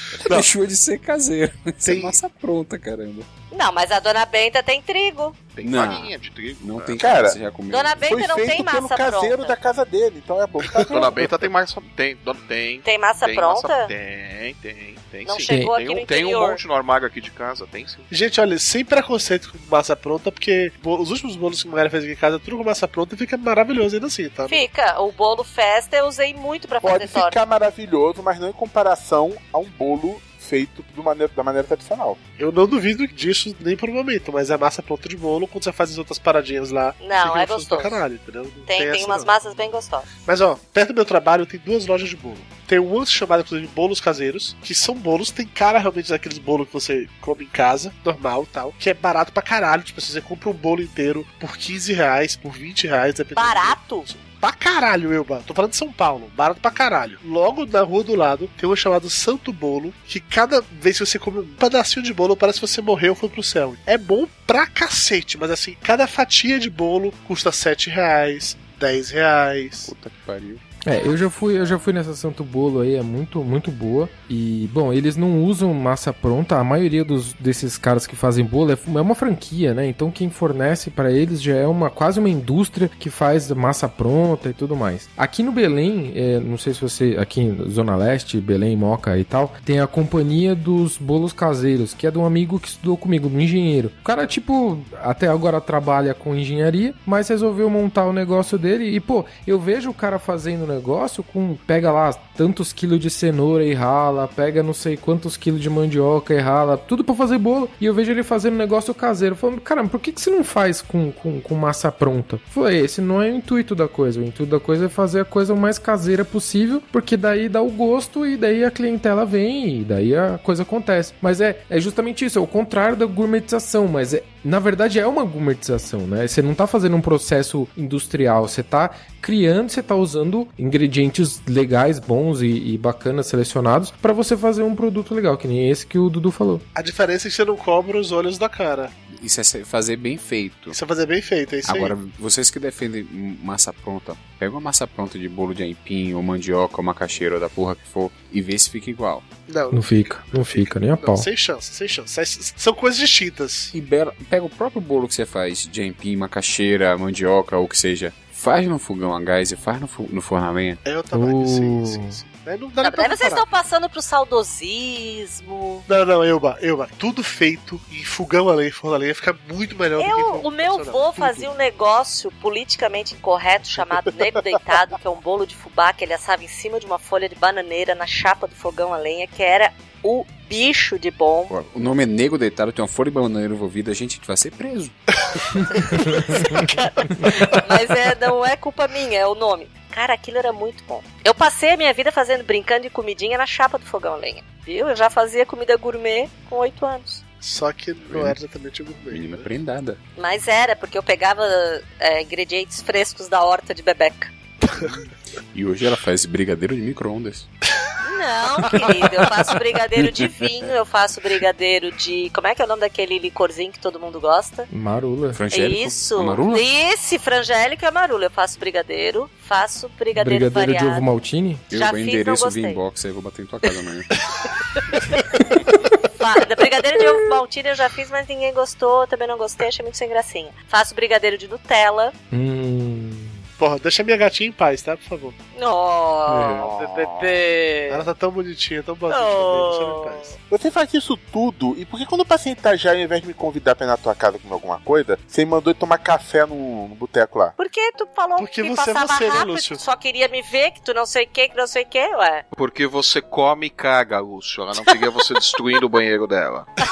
Deixou de ser caseiro. Isso é Tem- massa pronta, caramba. Não, mas a dona Benta tem trigo. Tem Não. farinha de trigo. Não tem Cara, você já comeu. Dona Foi Benta não feito tem pelo massa caseiro pronta. da casa dele, então é bom. Dona Benta tem mais. Tem, dona, tem. Tem massa tem pronta? massa- tem, tem, tem. Tem Não sim. chegou tem, aqui um, no tem um interior. monte no armário aqui de casa, tem sim. Gente, olha, sem preconceito com massa pronta, porque bo- os últimos bolos que a mulher fez aqui em casa, tudo com massa pronta e fica maravilhoso ainda assim, tá? Fica, o bolo festa eu usei muito pra Pode fazer torta. ficar maravilhoso, mas não em comparação a um bolo feito do maneira- da maneira tradicional. Eu não duvido disso nem por um momento, mas a massa pronta de bolo, quando você faz as outras paradinhas lá, Não, fica é gostoso gostoso. pra caralho, entendeu? Não Tem, tem essa, umas não. massas bem gostosas. Mas ó, perto do meu trabalho tem duas lojas de bolo. Tem uma chamada, inclusive, Bolos Caseiros, que são bolos, tem cara realmente daqueles bolos que você come em casa, normal e tal, que é barato pra caralho. Tipo assim, você compra um bolo inteiro por 15 reais, por 20 reais, um dependendo. Barato? Pra caralho, Elba. Tô falando de São Paulo. Barato pra caralho. Logo na rua do lado tem uma chamada Santo Bolo, que cada vez que você come um pedacinho de bolo, parece que você morreu e foi pro céu. É bom pra cacete, mas assim, cada fatia de bolo custa 7 reais, 10 reais. Puta que pariu. É, eu já fui, eu já fui nessa Santo Bolo aí, é muito, muito boa. E, bom, eles não usam massa pronta. A maioria dos, desses caras que fazem bolo é, f- é uma franquia, né? Então quem fornece pra eles já é uma quase uma indústria que faz massa pronta e tudo mais. Aqui no Belém, é, não sei se você aqui na Zona Leste, Belém, Moca e tal, tem a companhia dos bolos caseiros, que é de um amigo que estudou comigo, um engenheiro. O cara tipo até agora trabalha com engenharia, mas resolveu montar o negócio dele e pô, eu vejo o cara fazendo o negócio com pega lá tantos quilos de cenoura e rala, pega não sei quantos quilos de mandioca e rala, tudo pra fazer bolo. E eu vejo ele fazendo negócio caseiro, falando, cara, por que, que você não faz com, com, com massa pronta? Foi, esse não é o intuito da coisa. O intuito da coisa é fazer a coisa o mais caseira possível, porque daí dá o gosto e daí a clientela vem e daí a coisa acontece. Mas é, é justamente isso, é o contrário da gourmetização, mas é, na verdade é uma gourmetização, né? Você não tá fazendo um processo industrial, você tá criando, você tá usando ingredientes legais, bons e, e bacanas selecionados pra você fazer um produto legal, que nem esse que o Dudu falou. A diferença é que você não cobra os olhos da cara. Isso é se- fazer bem feito. Isso é fazer bem feito, é isso Agora, aí. vocês que defendem massa pronta, pega uma massa pronta de bolo de aipim, ou mandioca, ou macaxeira, ou da porra que for, e vê se fica igual. Não, Não fica, não fica, nem a não, pau. sem chance, sem chance. S- São coisas distintas. E bela- pega o próprio bolo que você faz, de aipim, macaxeira, mandioca, ou o que seja, faz no fogão a gás e faz no, fu- no forno a lenha. É, eu Aí É, não dá nem pra Aí vocês comparar. estão passando pro saudosismo. Não, não, Elba, Elba, tudo feito em fogão a lenha, forno a lenha, fica muito melhor do que Eu, forno o meu tradicional. avô Tudo. fazia um negócio politicamente incorreto chamado nego deitado, que é um bolo de fubá que ele assava em cima de uma folha de bananeira na chapa do fogão a lenha, que era o bicho de bom. Pô, O nome é nego deitado, tem uma folha de bananeira envolvida, a gente vai ser preso. Mas é, não é culpa minha, é o nome. Cara, aquilo era muito bom. Eu passei a minha vida fazendo, brincando de comidinha na chapa do fogão a lenha. Viu? Eu já fazia comida gourmet com oito anos. Só que não era exatamente o gourmet. Menina prendada. Mas era, porque eu pegava é, ingredientes frescos da horta de Bebeca. E hoje ela faz brigadeiro de micro-ondas. Não, querido, eu faço brigadeiro de vinho, eu faço brigadeiro de. Como é que é o nome daquele licorzinho que todo mundo gosta? Marula. É Isso. A marula? Esse frangélico é marula. Eu faço brigadeiro, faço brigadeiro, Brigadeiro de variado. ovo maltine? Eu Já bem fiz, endereço não o gostei. inbox aí, vou bater em tua casa amanhã. Fa- da brigadeiro de ovo maltine eu já fiz, mas ninguém gostou, também não gostei, achei muito sem gracinha. Faço brigadeiro de Nutella. Hum, Porra, deixa minha gatinha em paz, tá? Por favor. Oh, bebê. Ela tá tão bonitinha, tão boazinha também, deixa ela em paz. Você faz isso tudo, e por que quando eu passei em Itajaí, ao invés de me convidar pra ir na tua casa comer alguma coisa, você me mandou ir tomar café no, no boteco lá? Por que tu falou Porque que você é passava você, né, rápido, Lúcio? só queria me ver, que tu não sei o que, que não sei o que, ué. Porque você come e caga, Lúcio. Ela não queria você destruindo o banheiro dela.